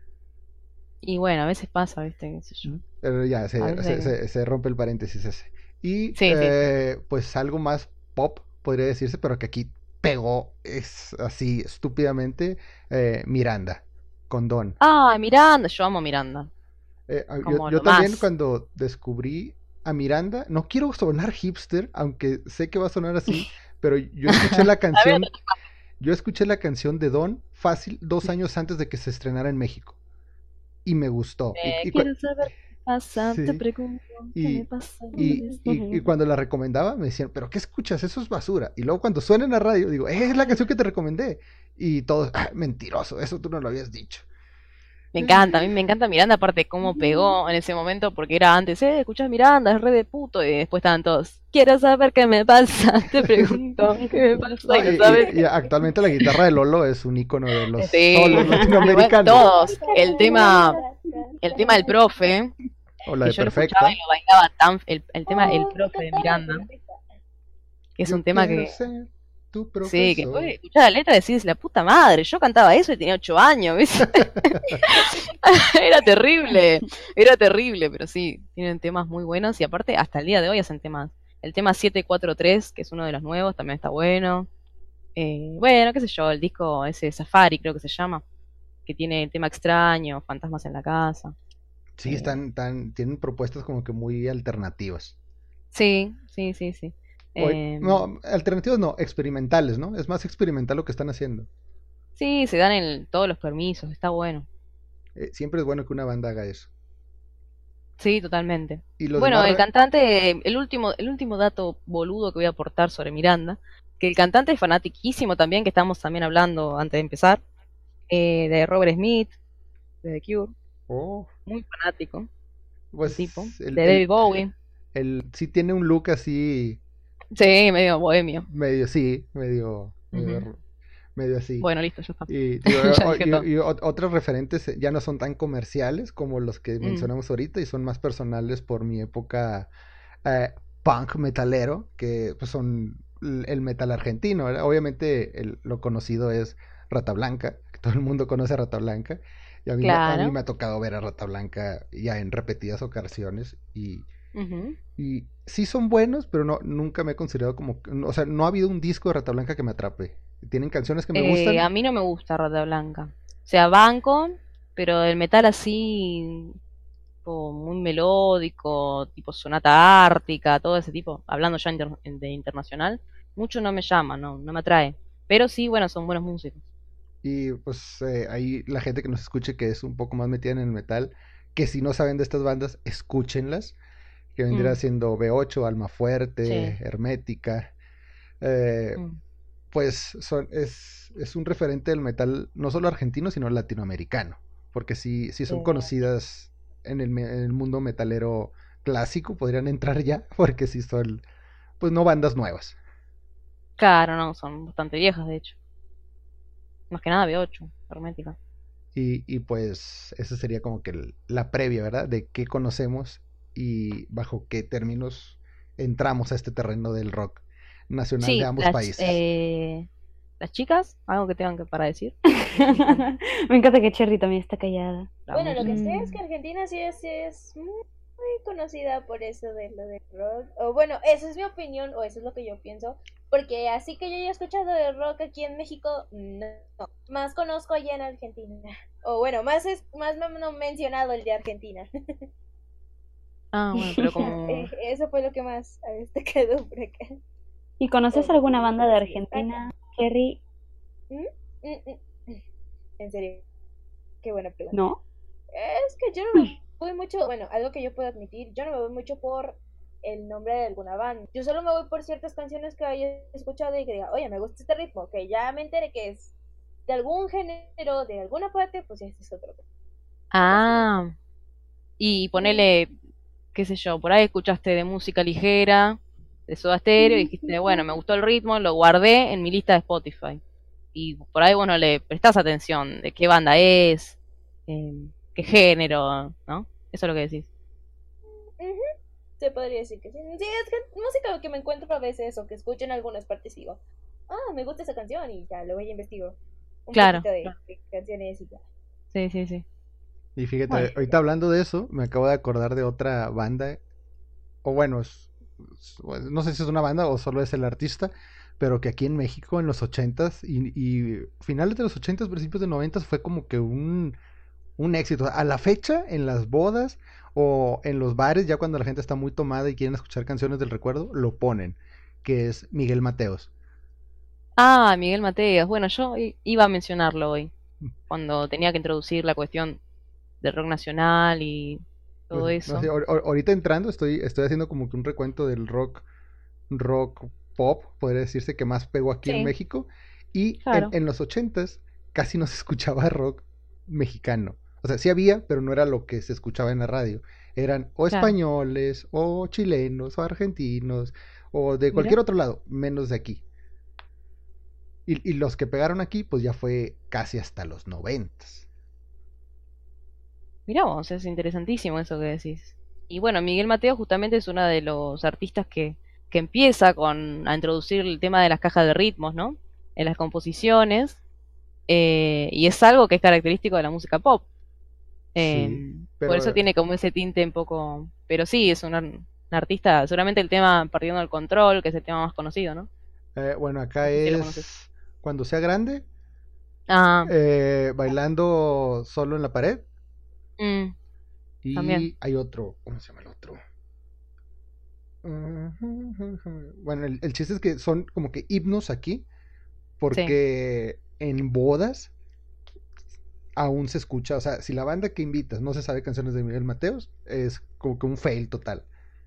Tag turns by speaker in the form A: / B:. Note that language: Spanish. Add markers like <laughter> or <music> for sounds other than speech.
A: Y bueno, a veces pasa, ¿viste? ¿Qué sé yo?
B: Pero ya, se, rompe el paréntesis ese. Y
A: Sí, sí.
B: eh, pues algo más pop, podría decirse, pero que aquí pegó es así estúpidamente eh, Miranda, con Don.
A: Ah, Miranda, yo amo Miranda.
B: Eh, a- yo también cuando descubrí a Miranda, no quiero sonar hipster, aunque sé que va a sonar así, <laughs> pero yo escuché la canción, yo escuché la canción de Don fácil dos años antes de que se estrenara en México. Y me gustó. Y-
A: Eh,
B: y
A: saber qué pasa,
B: Sí.
A: te pregunto qué
B: Y-
A: me pasa.
B: Y, y- y cuando la recomendaba me decían, pero ¿qué escuchas? Eso es basura. Y luego cuando suena en la radio digo, "Eh, es la canción que te recomendé. Y todos, "Ah, mentiroso, eso tú no lo habías dicho.
A: Me encanta, a mí me encanta Miranda, aparte cómo pegó en ese momento, porque era antes, eh, escuchás Miranda, es re de puto, y después estaban todos, quiero saber qué me pasa, <laughs> te pregunto qué me pasa, y no
B: y,
A: sabes.
B: y- y actualmente la guitarra de Lolo es un icono de los
A: Sí.
B: solos <laughs> latinoamericanos.
A: todos, el tema, el tema del profe,
B: O la de
A: yo lo
B: Perfecta.
A: y lo bailaba tan, el, el tema El profe de Miranda, que es un tema que,
B: ser tu
A: sí, que después escuchar la letra y decís, la puta madre, yo cantaba eso y tenía ocho años, ¿ves? <laughs> Era terrible, era terrible, pero sí, tienen temas muy buenos y aparte hasta el día de hoy hacen temas. El tema 743, que es uno de los nuevos, también está bueno. Eh, bueno, qué sé yo, el disco ese Safari creo que se llama, que tiene el tema extraño, fantasmas en la casa.
B: Sí, están, tan, tienen propuestas como que muy alternativas.
A: Sí, sí, sí, sí. Eh,
B: no, alternativas no, experimentales, ¿no? Es más experimental lo que están haciendo.
A: Sí, se dan el- todos los permisos, está bueno.
B: Eh, siempre es bueno que una banda haga eso.
A: Sí, totalmente.
B: Y
A: Bueno,
B: demás
A: el cantante, el último, el último dato boludo que voy a aportar sobre Miranda, que el cantante es fanatiquísimo también, que estamos también hablando antes de empezar, eh, de Robert Smith, de The Cure,
B: Oh,
A: muy fanático,
B: pues
A: el tipo,
B: el-
A: de David Bowie,
B: el- sí tiene un look así,
A: sí, medio bohemio.
B: medio, sí, medio, medio, así.
A: Bueno, listo, ya está.
B: Y, <laughs> digo, otros referentes eh, ya no son tan comerciales como los que
A: Mm.
B: mencionamos ahorita y son más personales por mi época eh, punk metalero, que pues, son el metal argentino. ¿verdad? Obviamente el- lo conocido es Rata Blanca, que todo el mundo conoce a Rata Blanca. Y a mí, me- a mí
A: Claro.
B: me ha tocado ver a Rata Blanca ya en repetidas ocasiones y, Y sí son buenos, pero no, nunca me he considerado como, o sea, no ha habido un disco de Rata Blanca que me atrape. Tienen canciones que me
A: Eh,
B: gustan.
A: a mí no me gusta Rata Blanca. O sea, banco, pero el metal así, tipo, muy melódico, tipo sonata ártica, todo ese tipo, hablando ya inter- de internacional, mucho no me llama, no, no me atrae. Pero sí, bueno, son buenos músicos.
B: Y pues eh, ahí la gente que nos escuche que es un poco más metida en el metal, que si no saben de estas bandas, escúchenlas, que vendría
A: Mm.
B: siendo B8, Alma Fuerte,
A: Sí.
B: Hermética. eh,
A: Mm.
B: pues son, es, es un referente del metal no solo argentino, sino latinoamericano, porque si, si son
A: Sí.
B: conocidas en el, me- en el mundo metalero clásico, podrían entrar ya, <laughs> porque si son, pues no bandas nuevas.
A: Claro, no, son bastante viejas, de hecho. Más que nada B8, hermética.
B: Y, y pues esa sería como que la previa, ¿verdad? De qué conocemos y bajo qué términos entramos a este terreno del rock nacional
A: Sí,
B: de ambos
A: las,
B: países.
A: eh, las chicas, algo que tengan que para decir. <laughs>
C: Me encanta que Cherry también está callada.
A: La
D: Bueno, lo que sé es que Argentina sí es, sí es muy conocida por eso de lo de rock. O bueno, esa es mi opinión, o eso es lo que yo pienso. Porque así que yo haya escuchado de rock aquí en México, no. Más conozco allá en Argentina. O bueno, más es más me han mencionado el de Argentina. <laughs>
A: Ah, bueno, pero <laughs> como...
D: Eh, Eso fue lo que más a ver, <laughs> te quedó por acá.
C: ¿Y conoces
D: Oh,
C: alguna banda de Argentina, Cherry?
D: Mm, mm, mm. En serio. Qué buena pregunta.
C: No.
D: Es que yo no me <laughs> voy mucho, bueno, algo que yo puedo admitir, yo no me voy mucho por el nombre de alguna banda. Yo solo me voy por ciertas canciones que haya escuchado y que diga, oye, me gusta este ritmo, que ya me enteré que es de algún género, de alguna parte, pues este es otro.
A: Ah, y ponele, qué sé yo, por ahí escuchaste de música ligera, de Soda Stereo, y dijiste, bueno, me gustó el ritmo, lo guardé en mi lista de Spotify. Y por ahí, bueno, le prestás atención de qué banda es, eh, qué género, ¿no? Eso es lo que decís.
D: Se podría decir que sí. Sí, es que música que me encuentro a veces o que escucho en algunas partes y digo, ah, me gusta esa canción y ya, luego ya investigo un
A: Claro,
D: poquito de,
A: claro.
D: de canciones y ya.
A: Sí, sí, sí.
B: Y fíjate,
A: Bueno.
B: ahorita hablando de eso, me acabo de acordar de otra banda, o bueno, es- es- no sé si es una banda o solo es el artista, pero que aquí en México en los 80s y, y finales de los 80s, principios de 90s fue como que un, un éxito. A la fecha, en las bodas o en los bares, ya cuando la gente está muy tomada y quieren escuchar canciones del recuerdo, lo ponen, que es Miguel Mateos.
A: Ah, Miguel Mateos. Bueno, yo iba a mencionarlo hoy, cuando tenía que introducir la cuestión del rock nacional y todo
B: no
A: eso.
B: sé, ahorita entrando estoy, estoy haciendo como que un recuento del rock, rock pop, podría decirse, que más pegó aquí en. México. Y en,
A: Claro.
B: en los ochentas casi no se <laughs> escuchaba rock mexicano. O sea, sí había, pero no era lo que se escuchaba en la radio. Eran o
A: Claro.
B: españoles, o chilenos, o argentinos, o de
A: Mira.
B: cualquier otro lado, menos de aquí. Y, y los que pegaron aquí, pues ya fue casi hasta los noventas.
A: Mirá vos, es interesantísimo eso que decís. Y bueno, Miguel Mateo justamente es uno de los artistas que, que empieza con, a introducir el tema de las cajas de ritmos, ¿no? En las composiciones. eh, y es algo que es característico de la música pop. Eh,
B: pero-
A: Por eso tiene como ese tinte un poco... Pero sí, es un, ar- un artista, seguramente el tema Partiendo del Control, que es el tema más conocido, ¿no?
B: Eh, bueno, acá es cuando sea grande,
A: Ah,
B: eh, bailando solo en la pared.
A: Mm,
B: Y
A: También.
B: hay otro, ¿cómo se llama el otro? Bueno, el, el chiste es que son como que himnos aquí, porque en bodas aún se escucha, o sea, si la banda que invitas no se sabe canciones de Miguel Mateos, es como que un fail total.